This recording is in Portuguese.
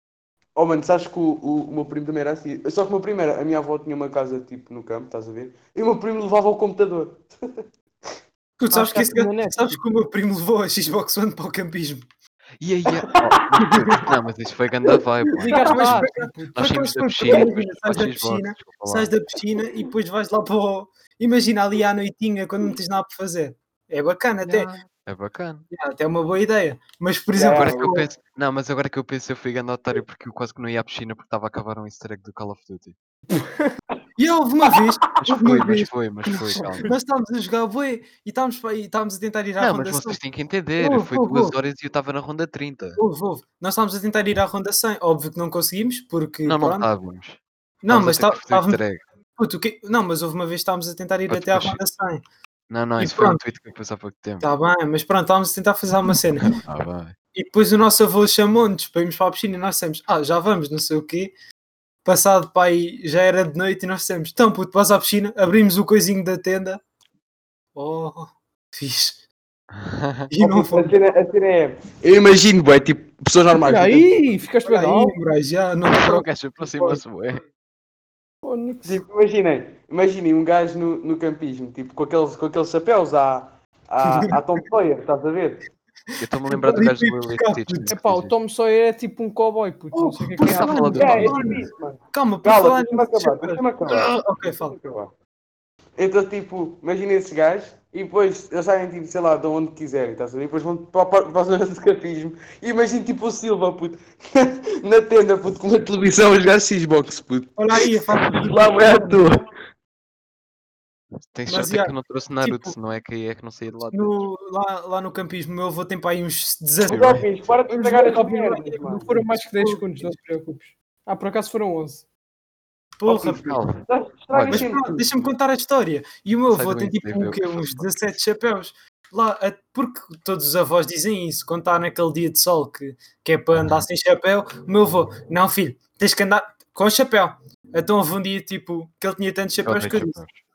Oh, mano, sabes que o, o, o meu primo também era assim. Só que o meu primo era. A minha avó tinha uma casa tipo no campo, estás a ver? E o meu primo levava o computador. Tu sabes, Ah, que tá esse gajo- tudo na net. sabes que o meu primo levou a Xbox One para o campismo? E aí, é oh, não, mas isso foi grande vibe. mano. Ligaste Mas lá. Nós Foi saímos da quando foi piscina, pequeno, depois fomos sais para a da Xbox, piscina, desculpa lá. Sais da piscina e depois vais lá para o... Imagina ali à noitinha quando não tens nada para fazer. É bacana até. É bacana. Yeah, Até é uma boa ideia. Mas, por Yeah, exemplo, Agora que eu eu- penso, não, mas agora que eu penso, eu fui grande otário porque eu quase que não ia à piscina porque estava a acabar um easter egg do Call of Duty. e houve uma vez, Mas Não foi, mas vejo. foi, mas foi, calma. nós estávamos a jogar boi e estávamos, para- e estávamos a tentar ir à Não, Ronda mas vocês 100. têm que entender. Ouve, Foi ouve, duas ouve. horas e eu estava na ronda 30. Houve, houve. Nós estávamos a tentar ir à Ronda 100. Óbvio que não conseguimos, porque... Não, não pronto. estávamos. Não, Estávamos mas a ter tá- que fazer o estávamos... easter egg. puto, o quê? Não, mas houve uma vez que estávamos a tentar ir Ah, até à depois- Ronda 100. Não, não, E isso foi um pronto. Tá. tweet que eu pus há pouco tempo. Está bem, mas pronto, estávamos a tentar fazer uma cena. Ah, vai. E depois o nosso avô chamou-nos para irmos para a piscina e nós dissemos, ah, já vamos, não sei o quê. Passado para aí, já era de noite e nós dissemos, então puto, vais à piscina, abrimos o coisinho da tenda. Oh, fixe. E não Tipo, a, fomos. cena, a cena é. Eu imagino, bué, tipo, pessoas normais. Olha aí, ficaste bem Olha aí, alto. Moraes, já, não O gajo aproxima-se, ué. Oh, Fónix. Tipo, imaginem, imaginem um gajo no, no campismo, tipo, com aqueles, com aqueles chapéus à, à, à Tom Sawyer, estás a ver? Eu estou-me a lembrar do Ali gajo do fui Lily buscar, Stitch. puto. né, Epá, o que Tom Sawyer é tipo um cowboy, puto. Não sei o que é que por é. falar aquilo. no Tom É, gajo- é isso, mano. Calma, por Cala, falar deixa-me nisso, acabar, deixa- deixa-me acabar. Ah, ok, fala. Deixa-me acabar. Então, tipo, imaginem esses gajos e depois eles saem, tipo, sei lá, de onde quiserem, estás a ver? E depois vão para, para, para a zona de campismo. E imaginem, tipo, o Silva, puto, na tenda, puto, com uma televisão a jogar Xbox, puto. Olha aí, fala. Lá é à toa. Tens Mas, certeza que já, eu não trouxe Naruto, tipo, senão é que aí é que não saí de lá. No, lá, lá no campismo, meu avô tem para aí uns 17 Já fiz, para de Vamos estragar é é jogar as rápido, merdas, Não mano. foram mais que 10 segundos, não te preocupes. Ah, por acaso foram 11. Porra, Horrível. Calma. Estraga Olha, Mas sempre pronto, tudo. deixa-me contar a história. E o meu avô Segue tem o tipo incrível, um quê? por favor. uns 17 chapéus. Lá, a- porque todos os avós dizem isso, quando está naquele dia de sol que, que é para andar sem chapéu, o meu avô, não filho, tens que andar com chapéu. Então houve um dia tipo que ele tinha tantos Eu chapéus odeio que eu disse: chapéus.